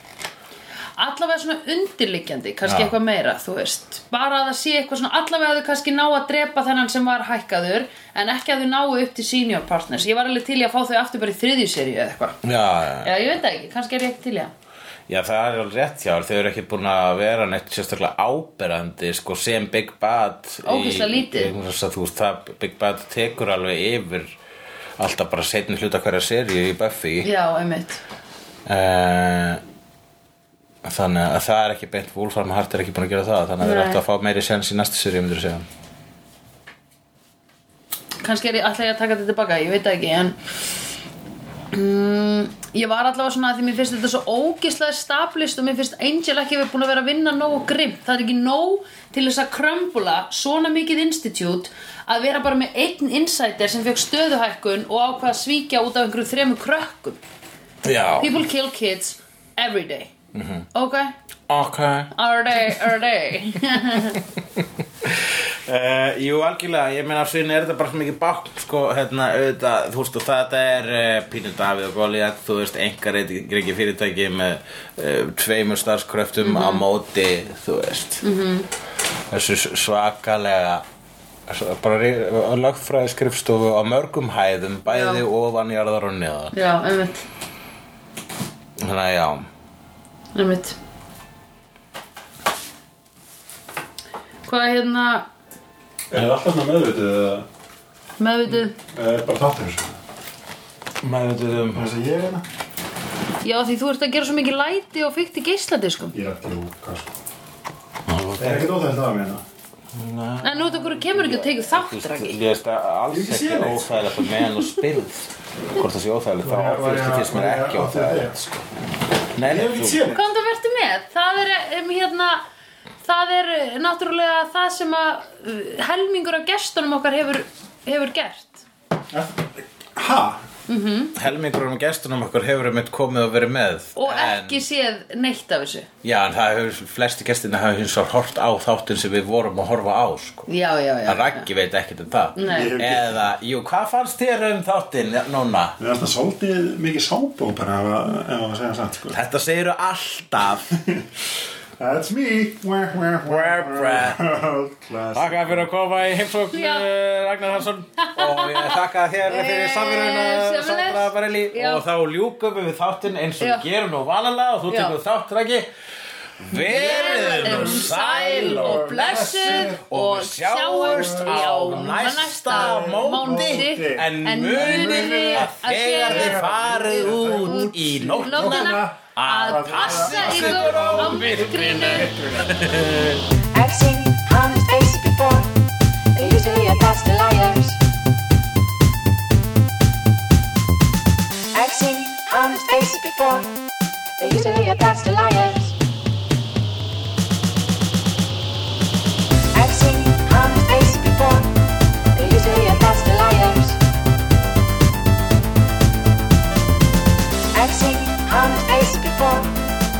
allavega svona undirliggjandi kannski Já. eitthvað meira, þú veist bara að það sé eitthvað svona, allavega að þau kannski ná að drepa þennan sem var hækkaður en ekki að þau náu upp til senior partners ég var alveg til í að fá þau aftur bara í þriðju serju eða eitthvað Já, já, já Já, ég veit það ekki, kannski er ég ekki til í það Já, það er alveg rétt hjá þér. Þau eru ekki búin að vera neitt sérstaklega áberandi sko, sem Big Bad í- Ógeðslega lítið. í- vegna þess að Þú veist, það Big Bad tekur alveg yfir alltaf bara setni hluta hverja seríu í Buffy Já, einmitt yeah. Þannig að það er ekki beint Wolfram Hart er ekki búin að gera það Þannig að það Nei. er alltaf að fá meiri sens í næstu seríu myndir að segja kannski er ég alltaf að taka þetta tilbaka, ég veit það ekki en mm, ég var allavega svona að því mér finnst þetta svo ógislega stablist og mér finnst Angel ekki hefur búin að vera að vinna nógu grimt, það er ekki nóg til þess að krömbula svona mikið institute að vera bara með einn insider sem fekk stöðuhækkun og ákvað að svíkja út af einhverjum þremur krökkum Já, people kill kids every day ok, ok all day, all day Uh, jú, algjörlega, ég meina síðan er þetta bara svo mikið bátt, sko, hérna, auðvitað, þú veist, og þetta er uh, Pínu Davíð og Goliath, þú veist, engar reyngi fyrirtæki með uh, tveimur starfskröftum á móti, þú veist, -hmm. þessu s- svakalega, s- bara rí- lögfræði skrifstofu á mörgum hæðum, bæði Já. ofan jarðar og neðar, já, einmitt, þannig að já, einmitt hvað hérna Er það alltaf svona meðvitið eða meðvituð er bara þáttur þessu? maður veitum um, Það er þess að ég er hérna? Já, því þú ert að gera svo mikið læti og fykti geisladiskum Ég er ekki lúka, sko. Það er ekkert óþægt að mér hérna. En nú þetta okkur kemur ekki að teka þátt, Raki Ég veist að alls Ég sé ekki neitt. óþægilegt að meðan og spyrð hvort það sé óþægilegt þá Var ég- var fyrst ég- ekki sem er var ég ekki átti við óþægilegt þig? sko. Nei, Ég nei, hef ekki þú, séð neitt. Komdu vertu með, það er um, hérna Það er eh, náttúrulega það sem að eh, helmingur af gestunum okkar hefur, hefur gert Ha? helmingurinn um gestunum okkur hefur einmitt komið og verið með Og en, ekki séð neitt af þessu Já, en það hefur, flesti gestina hafa hins og hort á þáttinn sem við vorum að horfa á sko. Já, já, já Það Raggi veit ekkert um það Nei. Ég hef ekki- Eða, jú, hvað fannst þér um þáttinn núna? Það er alltaf svolítið mikið sábópera ef að ef að segja satt, sko. Þetta segiru alltaf That's me. Wah, wah, Wah, wah. Class. Takk fyrir að koma í heimsókn Já. eh, Ragnar Hansson og ég þakka þér fyrir Eh, samverðuna sömuleiðis. Sandra Barelli Já. og þá ljúkum við þáttinn eins og Já. við gerum nú vanalega og þú Já. tekur þátt rækki Verið Erum nú sæl og blessuð og sjáumst á næsta móti móti. en En munið munið að að þegar þegar þið farið út í nóttina Nóttina að passa ykkur á myrkrinu I've seen honest faces before. They're usually a pass to liars. I've seen honest faces before. They're usually a pass to liars. I've seen honest faces before. They're usually a pass to liars. I've seen honest faces before.